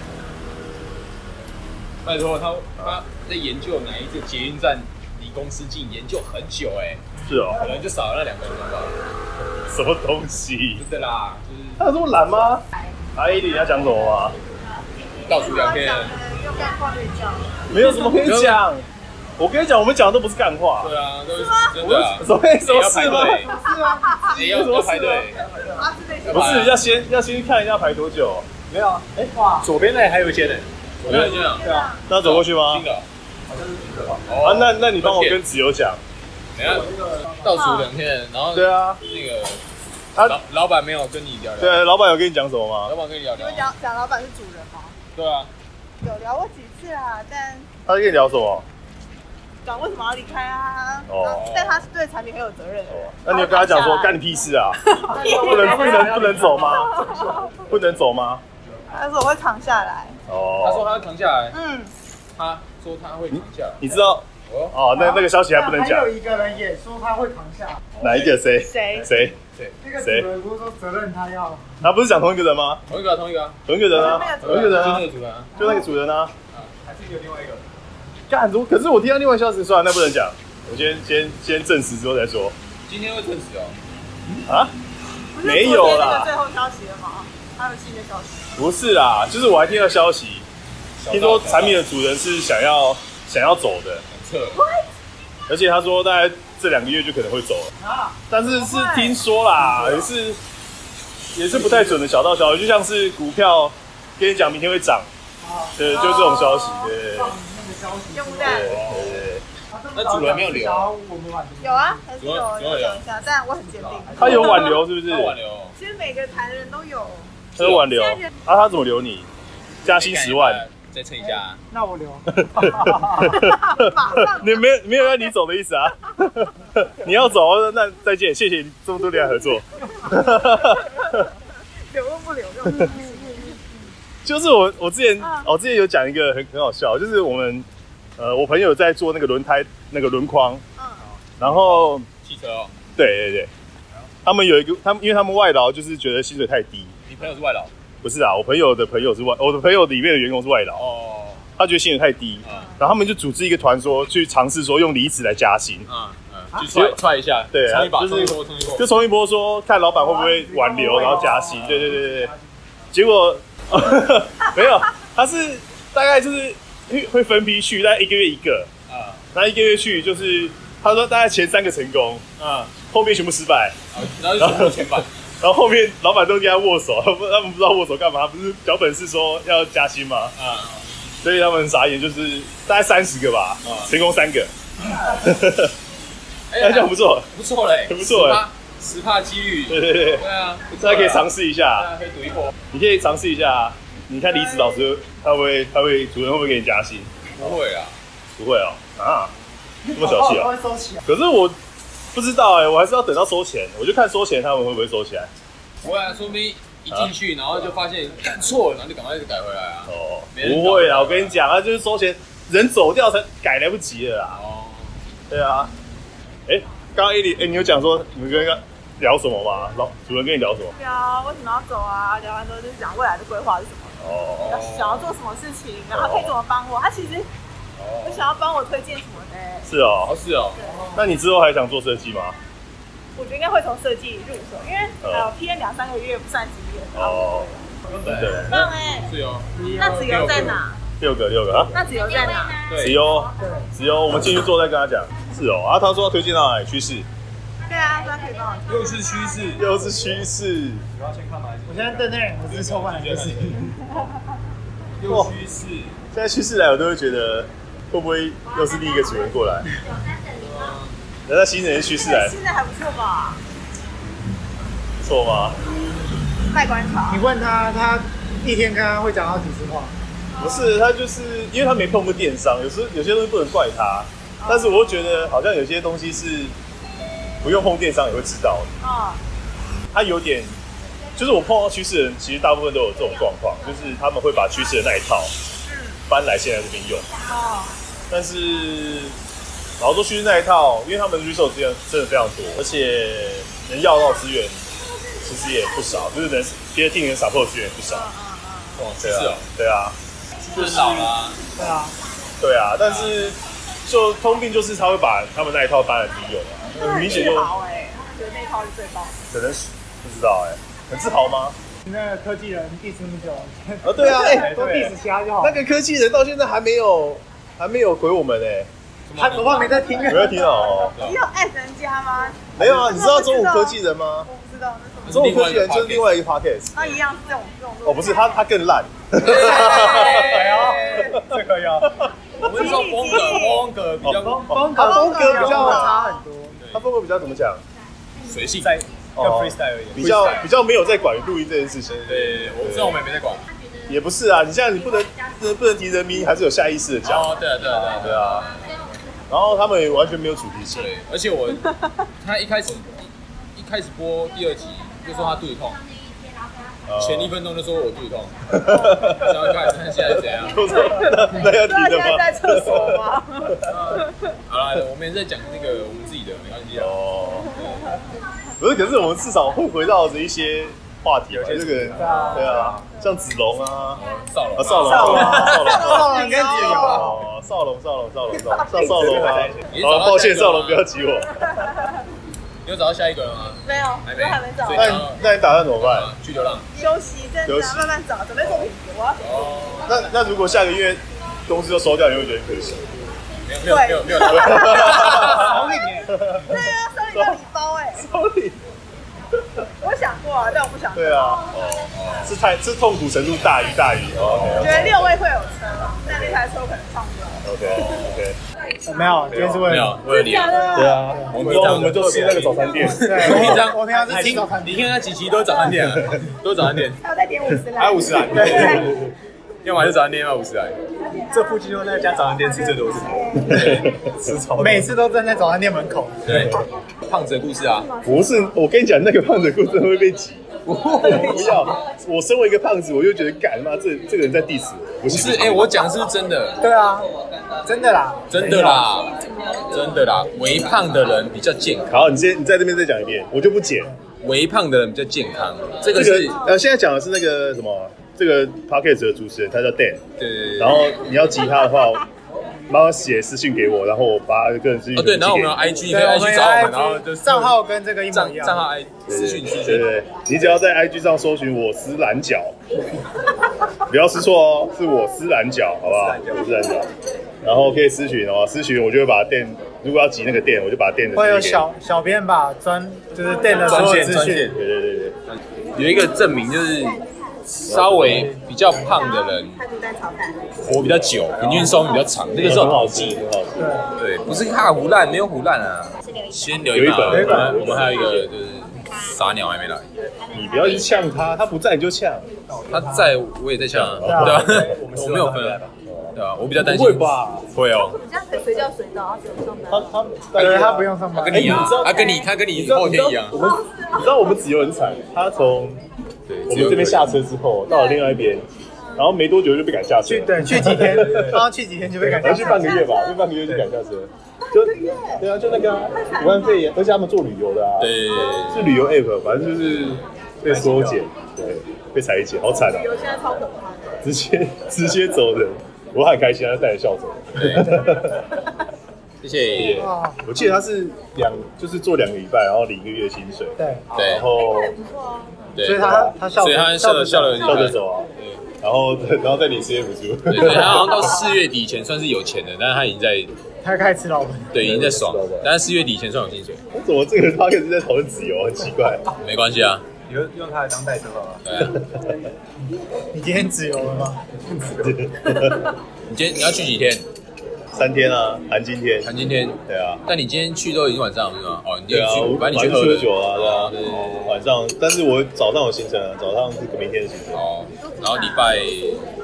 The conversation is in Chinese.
拜托，他他在研究哪一个捷运站离公司近，研究很久哎、是哦，可能就少了那两分钟吧。什么东西？真的啦，就是他有这么懒吗？阿姨，你要讲什么吗？到处聊 天。又干话又讲，没有什么可以讲。我跟你讲，我们讲的都不是干话。对啊，都是真我的啊们。什么什么要事排吗？队，是吗？啊也要要排队。他是那不种是，要先要先看一下排多久。没有。哎，哇，左边那还有一些呢，我跟你讲，对啊，那走过去吗新？的啊哦，那那你帮我跟子由讲。等一下倒数两天，然后对啊，那个啊老，老板没有跟你聊聊，对，啊老板有跟你讲什么吗老？板跟你聊你聊们，讲讲老板是主人吗？对啊，有聊过几次啊，但他跟你聊什么？讲为什么要离开啊？哦但他是对产品很有责任的人。那你有跟他讲说干你屁事 啊？不能不能不能走吗？不能走吗？他说我会扛下来。他说哦，他要扛下来，嗯，他说他会扛下来，你知道哦，哦？那那个消息还不能讲还有。一个人也说他会扛下，哪一个谁？谁？谁？那个主人不是说责任他要，他不是讲同一个人吗？同一个啊同一个啊，同一个人啊，同一个人就啊那，个主人啊，就那个主人啊。还是有另外一个。干，如可是我听到另外一个消息，算了，那不能讲。我先先先证实之后再说今天会证实哦，啊。不是没有昨天啦那个最后消息了吗？还有新的消息？不是啦，就是我还听到消息，小听说道产品的主人是想要想要走的，小道测而且他说大概这两个月就可能会走了。啊但是是听说啦，啊也是也是不太准的小道消息，就像是股票跟你讲明天会涨，哦啊，对，就这种消息，对对放那个消息。用不对在。对对对。那主人没有留想要我们挽留有啊，还是有昨天有讲一下，但我很坚定。他有挽留是不是？他挽留，其实每个谈的人都有，他有挽留，现在人啊，他怎么留你？加薪十万，，再蹭一下啊，那我留。马上 你没有没有要你走的意思啊？ 你要走，那再见，谢谢你这么多年来合作。留又不留，又 就是我我之前、哦嗯我之前有讲一个很很好笑，就是我们呃我朋友在做那个轮胎那个轮框，嗯，然后汽车哦，对对对，他们有一个他们因为他们外劳就是觉得薪水太低，你朋友是外劳不是啊，我朋友的朋友是外我的朋友里面的员工是外劳，哦，他觉得薪水太低，嗯然后他们就组织一个团说去尝试说用离职来加薪，嗯嗯，就踹踹一下，啊对啊冲一把，嗯就是冲一波，冲一波就，冲一波说看老板会不会挽留，然后加薪，对对对对对，结果没有，他是大概就是会会分批去，大概一个月一个。啊那一个月去就是，他说大概前三个成功，嗯，后面全部失败，好然后就冲过前板，然后后面老板都跟他握手，他们他们不知道握手干嘛，不是脚本是说要加薪吗？ 啊，所以他们很傻眼，就是大概三十个吧，嗯成功三个， 哎那这样不错，不错嘞，很不错哎十趴十趴几率，对对对，对啊，不错大啊家可以尝，试一下，啊可以赌一波，你可以尝试一下，你看离职老师他会不会他会主任会不会给你加薪？不会啊，不会哦，啊，这么 小气我哦，会收起来。可是我不知道哎、我还是要等到收钱，我就看收钱他们会不会收起来不会啊，说明一进去然后就发现干错了，然后就赶快就改回来啊，哦，没人不会懂啊，我跟你讲啊，就是收钱，人走掉才改来不及了啦。哦，对啊，哎、刚刚 A 里，哎、你有讲说你们跟聊什么吗？老主任跟你聊什么？聊为什么要走啊？聊完之后就是讲未来的规划是什么，哦，想要做什么事情，然后他可以怎么帮我。他其实哦，我想要帮我推荐什么呢？是哦哦，是哦，对，那你之后还想做设计吗？我觉得应该会从设计入手，因为哦呃 P N 两三个月不算几年。哦，对，棒哎！是哦，那子由在？哪？六个六个啊，那子由在哪？只对，有只有我们进去做再跟他讲。是哦，啊，他说要推荐到哪里趋势？对啊，他可以帮我推又是趋势，又是趋势，你要先看吗？我现在对那两个字充满了就是，又趋势，现在趋势来，我都会觉得会不会又是另一个主人过来？难道新人的趋势来现在还不错吧？不错吗？卖观察你，问他，他一天刚刚会讲到几次话？不是，他就是因为他没碰过电商，有时候有些东西不能怪他，但是我又觉得好像有些东西是不用碰电商也会知道的。哦，他有点，就是我碰到趋势的人，其实大部分都有这种状况，就是他们会把趋势的那一套搬来现在这边用，哦，但是老实说趋势那一套，因为他们的 resource 真的真的非常多，而且能要到资源其实也不少，就是能别的地人 support 的资源也不少。哦，对是哦，啊对啊，就是老啦，对啊，对啊，但是就通病就是他会把他们那一套搬来自己用啊，很明显就自豪哎，他觉得那一套是最棒的。可能是不知道哎、很自豪吗？你那个科技人 diss 那么久，啊，对啊，哎、都 diss 其他就好那。个科技人到现在还没有还没有回我们呢、他恐怕没在听啊。没有听到哦？你有爱人家吗？没有啊，你知道中午科技人吗我？不知道那什么。中午科技人就是另外一个 podcast，他一样是这种这种路线。哦，不是他他更 烂，哎呦，这个要我们说风格风格比较风他格风格比较差啊很多。他风格比较怎么讲？随性，在要哦 freestyle 一点，比较比较没有在管录音这件事情，对，我知道我们也没在管，也不是啊，你现在你不能不能不能提人名，还是有下意识的讲，哦，对啊对啊对啊对啊，然后他们也完全没有主题性，对，而且我他一开始一一开始播第二集就说他肚子痛，呃前一分钟就说我肚子痛，哦想要看看现在是怎样。都是那要提的对啊，现在吗？在厕 所吗？好了，我们也在讲那个我们自己的，没关系啊。哦，不是，可是我们至少会回到着一些话题啊，这个人对啊，像子龙啊，少啊龙，少龙，少龙少龙，少龙跟几个？哦，少龙，少龙，少龙，少龙，少龙啊你！找好，到抱歉，下一个少吗龙，不要挤我。你有找到下一个人吗？没有，还没我还没找所。以那你那你打算怎么办？啊，去流浪。休息一阵休子啊，息慢慢找，准备做品我要哦，那那如果下个月公司都收掉，你会觉得很可惜？没有没有没有没 有没 有，好一点， 对啊，收你到礼包哎，我想过啊，但我不想。对啊，哦，是太是痛苦程度大于大于。哦我觉 OK 得六位会有车，但那台车我可能上不了。 OK OK，没有，今天是为没了有，为了你啊。的对啊，我我们们一张我们就是那个早餐店。对我平常我平常是吃听早餐，哎你看他几集都早餐店啊，都早餐店，还有再点五十来， 还有五十啊来，对，要么就早餐店，要么五十来。这附近就那家早餐店吃最多是，吃超多每次都站在早餐店门口。对，胖子的故事啊， 不是，我跟你讲，那个胖子故事会 被挤。我不要，我身为一个胖子，我就觉得干妈这这个人在 diss 我。不不是，哎，我讲是真的，对啊，真的啦，真的啦，真的啦，微胖的人比较健康，好，你先你在这边再讲一遍，我就不剪。微胖的人比较健康，这个这是个呃，现在讲的是那个什么，这个 p o c k e t 的主持人，他叫 Dan。对对对然。后你要集他的话，麻烦写私信给我，然后我把个人资讯哦，对，全部寄给你。然后我们有 IG，你可以对，我们 IG 有找我们，然后就 IG 账号跟这个一模账一样。账号 I 私讯私对对讯，对，你只要在 IG 上搜寻“我撕蓝角”，不要吃错哦，是我撕蓝角，好不好？我撕蓝角，然后可以私询哦，私询我就会把店，如果要集那个店，我就把店的会有资讯给小小编把专就是店的所有资讯，你。对对对对，有一个证明就是稍微比较胖的人排骨蛋炒饭，活比较久，平均寿命比较长，这个是很好好吃，记。很好吃。对，不是看胡烂，没有胡烂啊，先留一把。留一把我们我们还有一个就是傻鸟还没来，你不要去呛他，他不在你就呛。他在我也在想啊，对啊， 我没有分啊，对啊，我比较担心。会吧？会哦，这样可以随叫随到，然后只有上他班。他对，他不用上班。跟你哎啊你知道，他跟你他跟你你知道后你知道天一样我，们你知道我们子由很惨，他从对，我们这边下车之后，到了另外一边，然后没多久就被赶下车哎去，对去几 天，然哦后去几天就被赶还下是去。半个月吧，就半个月就赶下车，就对啊，就那个啊武汉肺炎，而且他们做旅游的啊，对，是旅游 app，反正就是被缩减，对，被裁减，好惨啊，有现在超可怕的，直接直接走人，我很开心，他带着笑走。谢谢，哦哇， 我记得他是两，就是做两个礼拜，然后领一个月薪水，对，对然后那也不错啊。对，所以他他笑所以着，他笑了笑了，笑着走啊，然后 然后再领失业补助，对，啊对， 他好像到四月底前算是有钱的，但是他已经在他开始吃老本。对已经在爽了，但是四月底前算有薪水，怎么这个他开始在讨论自由，很奇怪。没关系啊，你就用他来当代车好了。对啊，你今天自由了吗？你今天你要去几天？ 三天啊，含今天，谈今天，对啊，但你今天去都已经晚上了是吗？哦，你今对天啊，去，我反晚正你上去喝喝了酒啊，对啊，对对对晚上，但是我早上有行程啊，早上是明天的行程，哦，然后礼拜